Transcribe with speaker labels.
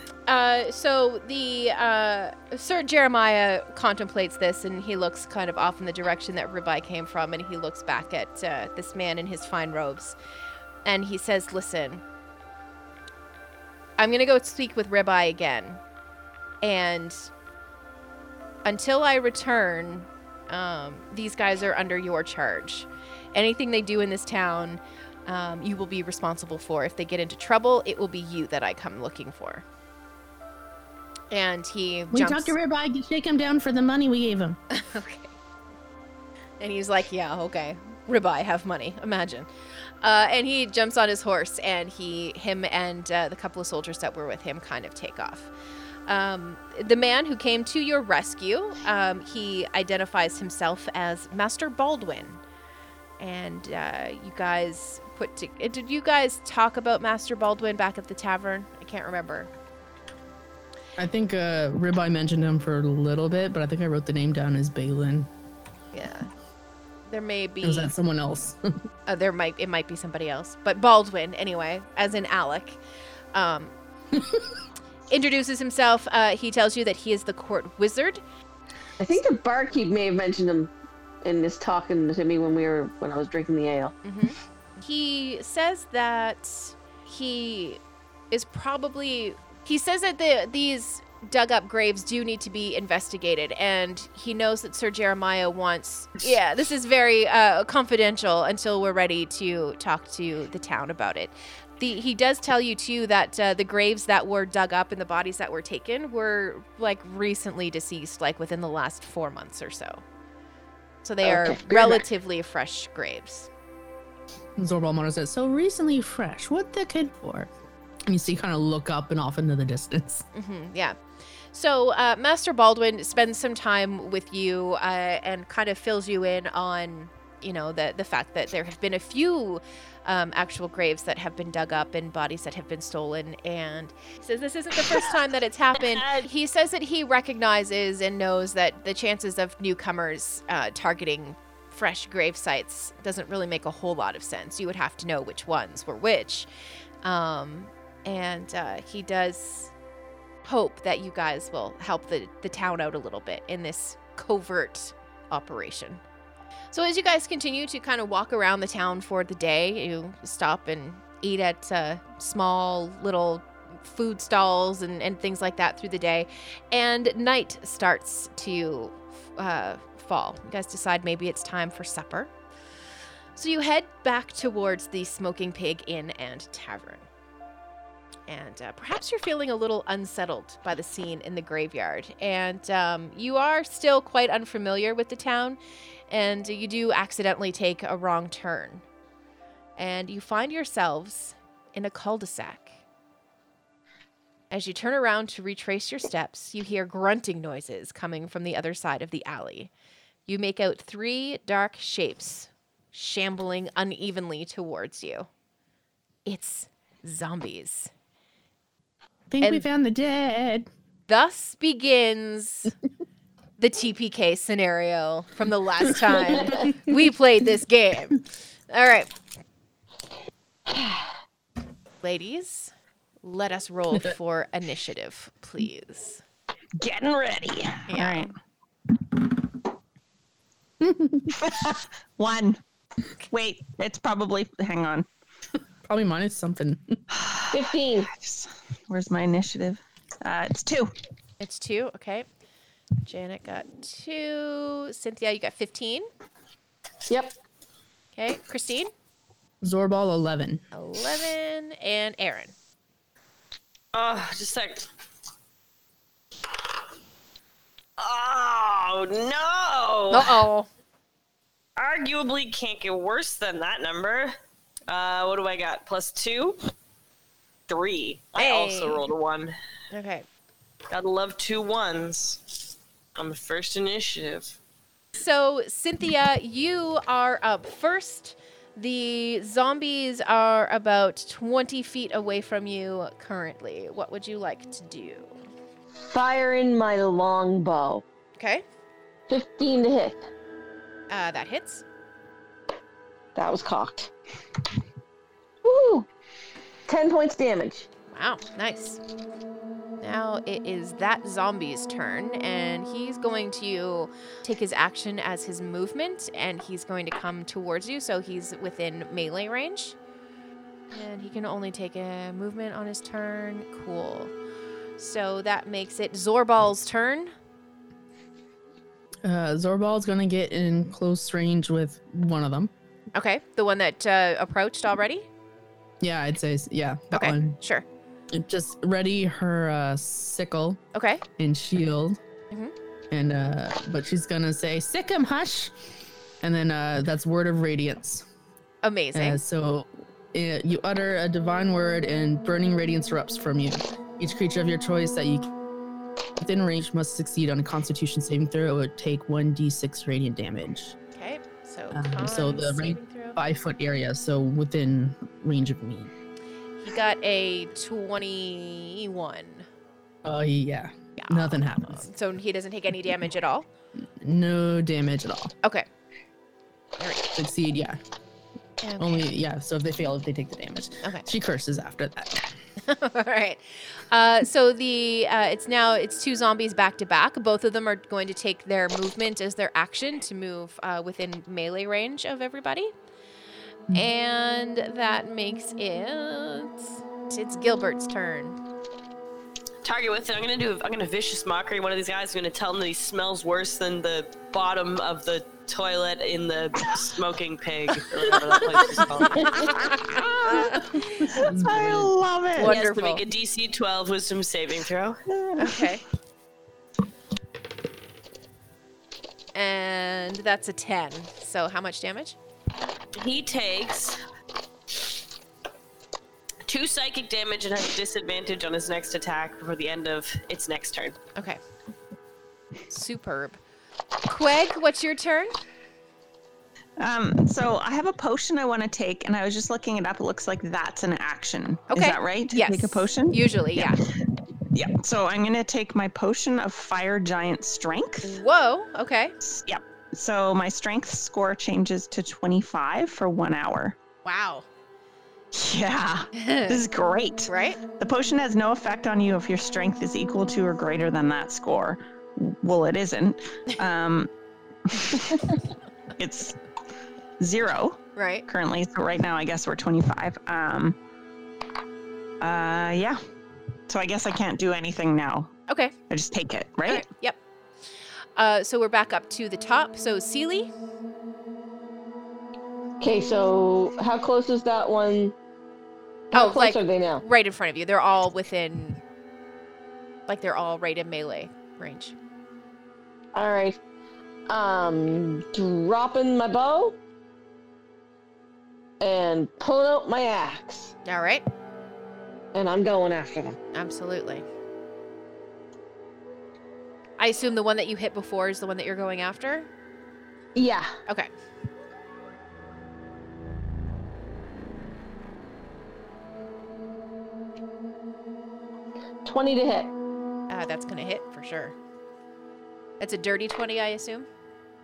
Speaker 1: Uh, so the uh, Sir Jeremiah contemplates this, and he looks kind of off in the direction that Ribai came from, and he looks back at uh, this man in his fine robes, and he says, "Listen, I'm gonna go speak with Ribai again, and until I return, um, these guys are under your charge. Anything they do in this town." Um, you will be responsible for. If they get into trouble, it will be you that I come looking for and he
Speaker 2: We
Speaker 1: jumps.
Speaker 2: talked to Ribeye. you Shake him down for the money we gave him.
Speaker 1: okay. And he's like, "Yeah, okay, ribeye, have money. Imagine." Uh, and he jumps on his horse, and he, him, and uh, the couple of soldiers that were with him kind of take off. Um, the man who came to your rescue, um, he identifies himself as Master Baldwin, and uh, you guys put. To- uh, did you guys talk about Master Baldwin back at the tavern? I can't remember.
Speaker 2: I think uh, Ribeye mentioned him for a little bit, but I think I wrote the name down as Balin.
Speaker 1: Yeah, there may be.
Speaker 2: It was that someone else.
Speaker 1: uh, there might it might be somebody else, but Baldwin anyway, as in Alec, um, introduces himself. Uh, he tells you that he is the court wizard.
Speaker 3: I think the barkeep may have mentioned him in this talking to me when we were when I was drinking the ale.
Speaker 1: He says that he is probably he says that the these dug up graves do need to be investigated and he knows that sir jeremiah wants yeah this is very uh, confidential until we're ready to talk to the town about it the, he does tell you too that uh, the graves that were dug up and the bodies that were taken were like recently deceased like within the last four months or so So they are
Speaker 3: Okay, be right back.
Speaker 1: relatively fresh graves.
Speaker 2: Zorbal Mono says, So recently fresh. What the kid for? And you see, kind of look up and off into the distance.
Speaker 1: hmm yeah. So uh, Master Baldwin spends some time with you uh, and kind of fills you in on, you know, the the fact that there have been a few um, actual graves that have been dug up and bodies that have been stolen. And he says this isn't the first time that it's happened. He says that he recognizes and knows that the chances of newcomers uh, targeting fresh grave sites doesn't really make a whole lot of sense. You would have to know which ones were which. Um, and uh, he does hope that you guys will help the, the town out a little bit in this covert operation. So, as you guys continue to kind of walk around the town for the day, you stop and eat at uh, small little food stalls and, and things like that through the day. And night starts to uh, fall. You guys decide maybe it's time for supper. So, you head back towards the Smoking Pig Inn and Tavern and uh, perhaps you're feeling a little unsettled by the scene in the graveyard. And um, you are still quite unfamiliar with the town, and you do accidentally take a wrong turn. And you find yourselves in a cul de sac. As you turn around to retrace your steps, you hear grunting noises coming from the other side of the alley. You make out three dark shapes shambling unevenly towards you. It's zombies.
Speaker 2: Think we
Speaker 1: And-
Speaker 2: found the dead.
Speaker 1: thus begins the TPK scenario from the last time we played this game. All right. Ladies, let us roll for initiative, please.
Speaker 4: Getting ready.
Speaker 1: Yeah.
Speaker 4: All right. One. Wait, it's probably. Hang on.
Speaker 2: Probably minus something.
Speaker 3: 15.
Speaker 4: Where's my initiative? Uh, it's two.
Speaker 1: It's two. Okay. Janet got two. Cynthia, you got 15.
Speaker 3: Yep.
Speaker 1: Okay. Christine,
Speaker 2: Zorbal 11.
Speaker 1: 11. And Aaron.
Speaker 5: Oh, just a sec. Oh no!
Speaker 1: Uh oh.
Speaker 5: Arguably can't get worse than that number. Uh, what do I got? Plus two, three. I
Speaker 1: Hey.
Speaker 5: also rolled a one.
Speaker 1: Okay.
Speaker 5: Gotta love two ones on the first initiative.
Speaker 1: So, Cynthia, you are up first. The zombies are about 20 feet away from you currently. What would you like to do?
Speaker 3: Fire in my longbow.
Speaker 1: Okay.
Speaker 3: 15 to hit.
Speaker 1: Uh, that hits.
Speaker 3: That was cocked. Woo! 10 points damage.
Speaker 1: Wow, nice. Now it is that zombie's turn, and he's going to take his action as his movement, and he's going to come towards you, so he's within melee range. And he can only take a movement on his turn. Cool. So that makes it Zorbal's turn.
Speaker 2: Uh, Zorbal's going to get in close range with one of them.
Speaker 1: Okay, the one that uh, approached already?
Speaker 2: Yeah, I'd say, s- yeah, that
Speaker 1: Okay,
Speaker 2: one.
Speaker 1: sure.
Speaker 2: Just ready her uh, sickle
Speaker 1: Okay,
Speaker 2: and shield.
Speaker 1: Mhm.
Speaker 2: And, uh, but she's going to say, Sick him, hush. And then uh, that's Word of Radiance.
Speaker 1: amazing.
Speaker 2: Uh, so uh, you utter a divine word, and burning radiance erupts from you. Each creature of your choice that you within range must succeed on a Constitution saving throw or take 1d6 radiant damage.
Speaker 1: Okay, so,
Speaker 2: um, so
Speaker 1: con
Speaker 2: the range-
Speaker 1: saving throw.
Speaker 2: Five foot area, so within range of me.
Speaker 1: he got a 21.
Speaker 2: Oh yeah,
Speaker 1: Yeah.
Speaker 2: nothing happens.
Speaker 1: So he doesn't take any damage at all.
Speaker 2: No damage at all.
Speaker 1: Okay.
Speaker 2: Succeed, yeah.
Speaker 1: Okay.
Speaker 2: Only yeah. So if they fail, if they take the damage,
Speaker 1: Okay.
Speaker 2: she curses after that.
Speaker 1: all right. Uh, so the uh, it's now it's two zombies back to back. Both of them are going to take their movement as their action to move uh, within melee range of everybody, and that makes it it's Gilbert's turn.
Speaker 5: Target with it. I'm gonna do. I'm gonna vicious mockery one of these guys. I'm gonna tell him that he smells worse than the bottom of the toilet in the smoking pig. Or whatever that place is called.
Speaker 2: That's
Speaker 4: I
Speaker 2: brilliant.
Speaker 4: love it.
Speaker 5: He has to
Speaker 1: Wonderful.
Speaker 5: make a DC 12 Wisdom saving throw.
Speaker 1: Okay. and that's a 10. So how much damage?
Speaker 5: He takes two psychic damage and has disadvantage on his next attack before the end of its next turn.
Speaker 1: Okay. Superb. Queg, what's your turn?
Speaker 4: Um, so I have a potion I want to take, and I was just looking it up. It looks like that's an action.
Speaker 1: Okay.
Speaker 4: Is that right? To
Speaker 1: Yes.
Speaker 4: Take a potion.
Speaker 1: Usually, yeah.
Speaker 4: yeah. So I'm gonna take my potion of fire giant strength.
Speaker 1: Whoa, okay.
Speaker 4: S- Yep. So my strength score changes to 25 for one hour.
Speaker 1: Wow.
Speaker 4: Yeah. This is great.
Speaker 1: right?
Speaker 4: The potion has no effect on you if your strength is equal to or greater than that score. Well, it isn't. Um, it's zero
Speaker 1: Right.
Speaker 4: currently. So right now, I guess we're 25. Um, uh, yeah. So I guess I can't do anything now.
Speaker 1: Okay.
Speaker 4: I just take it,
Speaker 1: All
Speaker 4: right?
Speaker 1: right. Yep. Uh, so we're back up to the top. So Seely,
Speaker 3: Okay, so how close is that one? How
Speaker 1: Oh,
Speaker 3: close
Speaker 1: like-
Speaker 3: are they now?
Speaker 1: right in front of you. They're all within, like they're all right in melee range.
Speaker 3: All right. Um, dropping my bow and pulling out my axe,
Speaker 1: All right.
Speaker 3: and I'm going after them.
Speaker 1: Absolutely. I assume the one that you hit before is the one that you're going after.
Speaker 3: Yeah.
Speaker 1: Okay.
Speaker 3: Twenty to hit.
Speaker 1: Uh, that's gonna hit for sure. That's a dirty twenty, I assume.